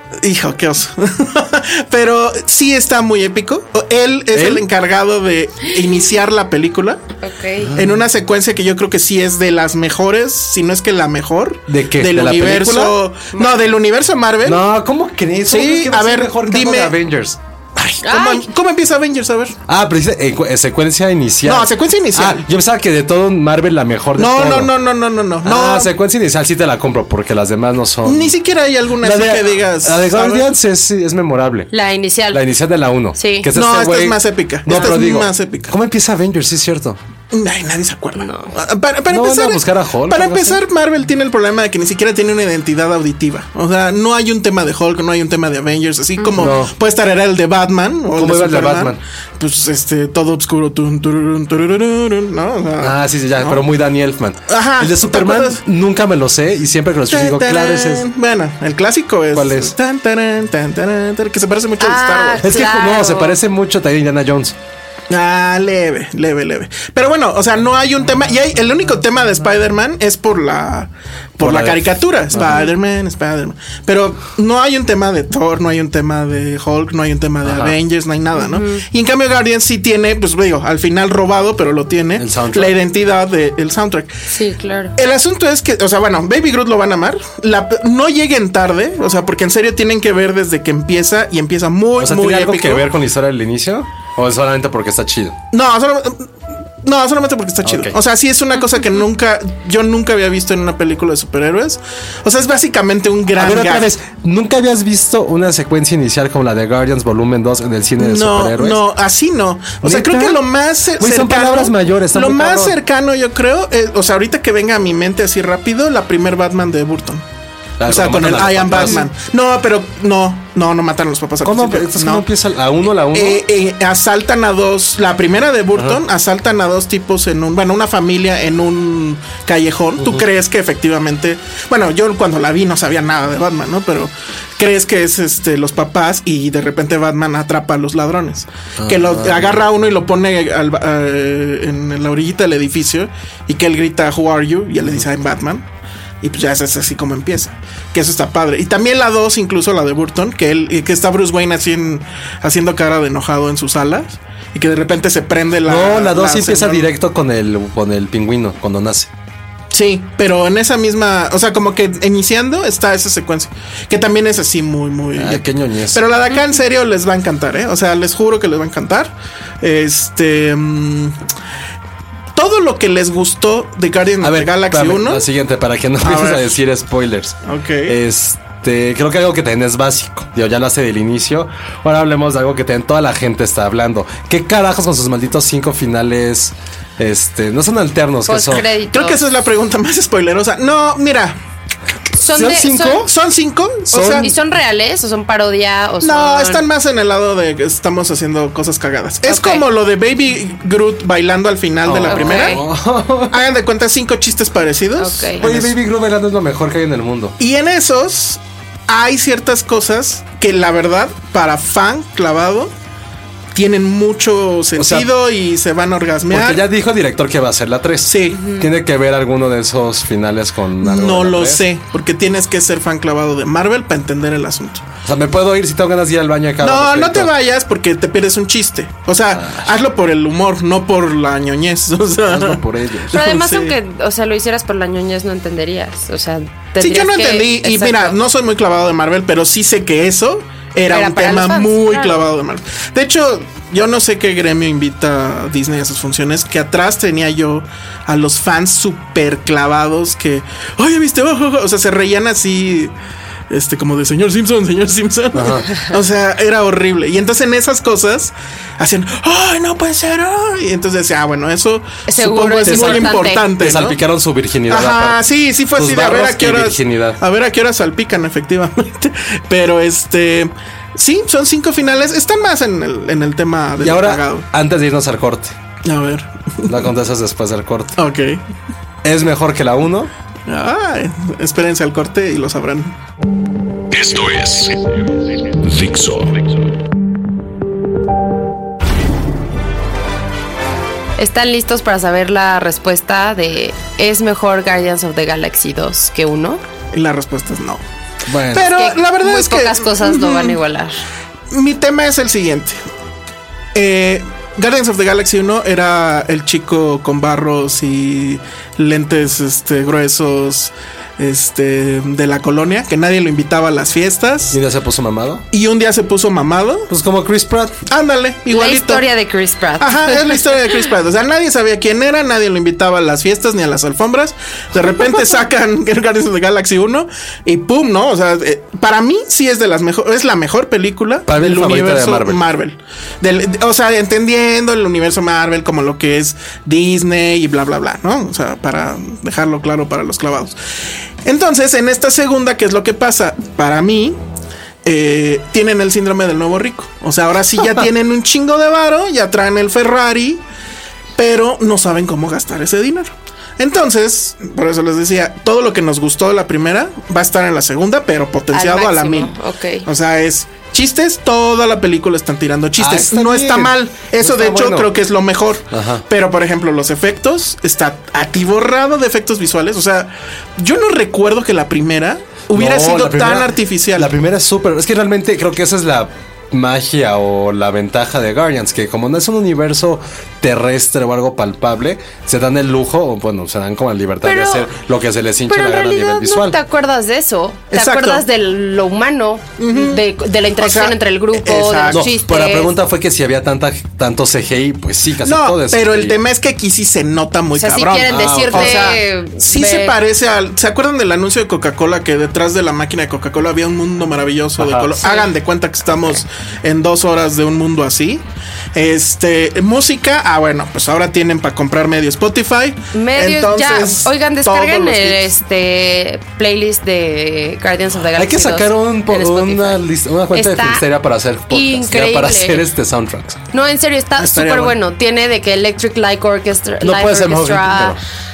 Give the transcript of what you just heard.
Hijo, qué oso. Pero sí está muy épico. Él es ¿Él? el encargado de iniciar la película Ok. en una secuencia que yo creo que sí es de las mejores, si no es que la mejor. ¿De qué? Del ¿De la universo. No, del universo Marvel. No, ¿cómo crees? ¿Eh? Sí, ¿Cómo crees que va a ser ver, mejor que algo dime. de Avengers. ¿Cómo, em-, cómo empieza Avengers? A ver. Ah, pero dice eh, cu- eh, secuencia inicial. No, secuencia inicial. Ah, yo pensaba que de todo Marvel la mejor de No, no, todo. no, no, no, no, no. Ah, No, secuencia inicial sí te la compro porque las demás no son. ni siquiera hay alguna la así de, que digas. La de a ver. Guardians es, sí, es memorable. La inicial. La inicial de la 1. Sí. No, esta es más épica. este No, Esta pero es digo, más épica. ¿Cómo empieza Avengers? Sí, es cierto. Ay, nadie se acuerda. Ah, No Para, para van a empezar, buscar a Hulk, para algo así. empezar, Marvel tiene el problema de que ni siquiera tiene una identidad auditiva. O sea, no hay un tema de Hulk, no hay un tema de Avengers, así como No. puede estar era el de Batman o ¿Cómo el iba de el de Superman. Batman? Pues este, todo oscuro, tun, tururun, turururun, ¿no? O sea, Ah, sí, sí, ya, ¿no? pero muy Dan Elfman. Ajá, El de ¿te Superman acuerdas? nunca me lo sé y siempre que lo escucho digo, Tan, claro, ese es. tarán. Bueno, el clásico es. ¿Cuál es? tan, tarán, tan, tarán, tarán, que se parece mucho al de Star Ah, Wars. Es que Claro. no, se parece mucho también a Indiana Jones. Ah, leve, leve, leve. Pero bueno, o sea, no hay un tema. Y hay, el único tema de Spider-Man es por la. Por, Por la, la de- caricatura. Spider-Man, Spider-Man. Pero no hay un tema de Thor, no hay un tema de Hulk, no hay un tema de Avengers, no hay nada, ¿no? Y en cambio, Guardians sí tiene, pues digo, al final robado, pero lo tiene. El soundtrack. La identidad del soundtrack. Sí, claro. El asunto es que, o sea, bueno, Baby Groot lo van a amar. La- no lleguen tarde, o sea, porque en serio tienen que ver desde que empieza y empieza muy, O sea, Pues muy ¿tiene algo épico. que ver con la historia del inicio? ¿O es solamente porque está chido? No, solamente, no, solamente porque está chido. Ok. O sea, sí es una cosa que nunca, yo nunca había visto en una película de superhéroes. O sea, es básicamente un gran a ver, otra gag. vez, ¿nunca habías visto una secuencia inicial como la de Guardians Volumen 2 en el cine de No, superhéroes? no, así no. O sea, ¿Neta? creo que lo más cer- Güey, son palabras mayores, está Lo muy más cabrón. cercano, yo creo, eh, o sea, ahorita que venga a mi mente así rápido, la primer Batman de Burton. Claro, o sea, cuando con el matan a I los am papás. Batman. No, pero no, no, no matan a los papás. al ¿Cómo, principio. entonces, No. ¿cómo empieza la 1, la 1? Eh, eh, asaltan a dos, la primera de Burton, asaltan a dos tipos en un, bueno, una familia en un callejón. ¿Tú crees que efectivamente, bueno, yo cuando la vi no sabía nada de Batman, ¿no? Pero crees que es este los papás y de repente Batman atrapa a los ladrones, que lo agarra a uno y lo pone al- eh, en la orillita del edificio y que él grita Who are you y él le dice I'm Batman. Y pues ya es es así como empieza. Que eso está padre. Y también la 2, incluso la de Burton, que él, que está Bruce Wayne así en- haciendo cara de enojado en sus alas. Y que de repente se prende la. no, la 2 empieza señora. directo con el, con el pingüino, cuando nace. Sí, pero en esa misma. O sea, como que iniciando está esa secuencia. Que también es así muy, muy. Ay, qué ñoñez. Pero la de acá en serio les va a encantar, ¿eh? O sea, les juro que les va a encantar. Este. mm, todo lo que les gustó de Guardian of the Galaxy espérame, 1. La siguiente, para que no empieces ver. a decir spoilers. Ok. Este. Este, creo que algo que también es básico. Digo, ya lo hace del inicio. Ahora hablemos de algo que también toda la gente está hablando. ¿Qué carajos con sus malditos cinco finales? Este, no son alternos, que son. Postcréditos. Creo que esa es la pregunta más spoilerosa. No, mira, ¿Son ¿son de- cinco? son- ¿son cinco? o Son- sea, ¿Y son reales o son parodia no, o son- están más en el lado de que estamos haciendo cosas cagadas. Es Ok. como lo de Baby Groot bailando al final de la Ok. primera. Hagan de cuenta cinco chistes parecidos. Ok. Oye, Baby Groove bailando es lo mejor que hay en el mundo. Y en esos hay ciertas cosas que la verdad para fan clavado tienen mucho sentido y se van a Porque orgasmear. ya dijo el director que va a ser la 3. Sí. Tiene que ver alguno de esos finales con algo No de la lo tres? sé, porque tienes que ser fan clavado de Marvel para entender el asunto. O sea, me puedo ir si tengo ganas de ir al baño acá. No, no te vayas porque te pierdes un chiste. O sea, hazlo por el humor, no por la ñoñez. O sea, Ah. Hazlo por ellos. Pero además, Sí. aunque, o sea, lo hicieras por la ñoñez, no entenderías. O sea, Sí, yo tendrías no que- entendí. Y Exacto. mira, no soy muy clavado de Marvel, pero sí sé que eso era, Era un para tema los fans, muy claro. clavado de Marvel. De hecho, yo no sé qué gremio invita a Disney a sus funciones, que atrás tenía yo a los fans súper clavados que, oye, viste, Oh, oh, oh". o sea, se reían así. Este, como de señor Simpson, señor Simpson. o sea, era horrible. Y entonces en esas cosas hacían, ¡ay, no puede ser! ay". Y entonces decía, ah, bueno, eso Seguro supongo es es muy importante. importante. Te ¿no? salpicaron su virginidad. Ajá, aparte. sí, sí fue Tus así de a ver barros a qué y horas. virginidad. A ver a qué horas salpican, efectivamente. Pero este. Sí, son cinco finales. Están más en el, en el tema del Y ahora, apagado. antes de irnos al corte, A ver. la contestas después del corte. Ok. ¿Es mejor que la 1? Ah, espérense al corte y lo sabrán. Esto es Dixo. ¿Están listos para saber la respuesta de ¿es mejor Guardians of the Galaxy 2 que 1? Y la respuesta es no. Bueno, Pero la verdad muy es que. pocas cosas lo van a igualar. Mi tema es el siguiente. Eh, Guardians of the Galaxy 1 era el chico con barros y lentes este, gruesos este, de la colonia, que nadie lo invitaba a las fiestas. ¿y ya se puso mamado? Y un día se puso mamado. Pues como Chris Pratt. Ándale, igualito. La historia de Chris Pratt. Ajá, es la historia de Chris Pratt. O sea, nadie sabía quién era, nadie lo invitaba a las fiestas ni a las alfombras. De repente sacan Guardians of the Galaxy 1 y pum, ¿no? O sea, eh, para mí sí es de las mejor, es la mejor película Para mí del la favorita de universo Marvel. Marvel. Del- de- o sea, entendiendo el universo Marvel como lo que es Disney y bla, bla, bla, ¿no? O sea, para dejarlo claro para los clavados. Entonces, en esta segunda, ¿qué es lo que pasa? Para mí, eh, tienen el síndrome del nuevo rico. O sea, ahora sí ya tienen un chingo de varo, ya traen el Ferrari, pero no saben cómo gastar ese dinero. Entonces, por eso les decía, todo lo que nos gustó de la primera va a estar en la segunda, pero potenciado a la mil. máximo, ok. O sea, es chistes, toda la película están tirando chistes. Ah, está no bien. está mal. Eso Está de hecho bueno. creo que es lo mejor. Ajá. Pero por ejemplo, los efectos está atiborrado de efectos visuales. O sea, yo no recuerdo que la primera hubiera No, sido la primera- tan artificial. La primera es súper. Es que realmente creo que esa es la magia o la ventaja de Guardians, que como no es un universo terrestre o algo palpable, se dan el lujo, o bueno, se dan como la libertad de Pero- hacer lo que se les hincha Pero la en gana a realidad nivel no visual. te acuerdas de eso. Te Exacto. acuerdas de lo humano, de, de la interacción O sea, entre el grupo, de exacto. los No, chistes. pero la pregunta fue que si había tanta, tanto CGI, pues sí, casi no, todo es pero el CGI. tema es que aquí sí se nota muy o sea, si cabrón. quieren Ah, ok. decirte. O sea, sí ve- se parece al. ¿Se acuerdan del anuncio de Coca-Cola que detrás de la máquina de Coca-Cola había un mundo maravilloso de color? Hagan de cuenta que estamos en dos horas de un mundo así. Este, música, ah, bueno, pues ahora tienen para comprar medio Spotify. Medios Entonces, ya. Oigan, todos descarguen los el hits. este playlist de Guardians of the Galaxy. Hay que sacar 2 un, en Spotify. una, lista, una cuenta Está de Filmsteria para hacer podcast, ya, increíble. para hacer este soundtracks. No, en serio, está Estaría súper bueno. bueno. Tiene de que Electric Light Orchestra, No Light puede ser mejor que Orchestra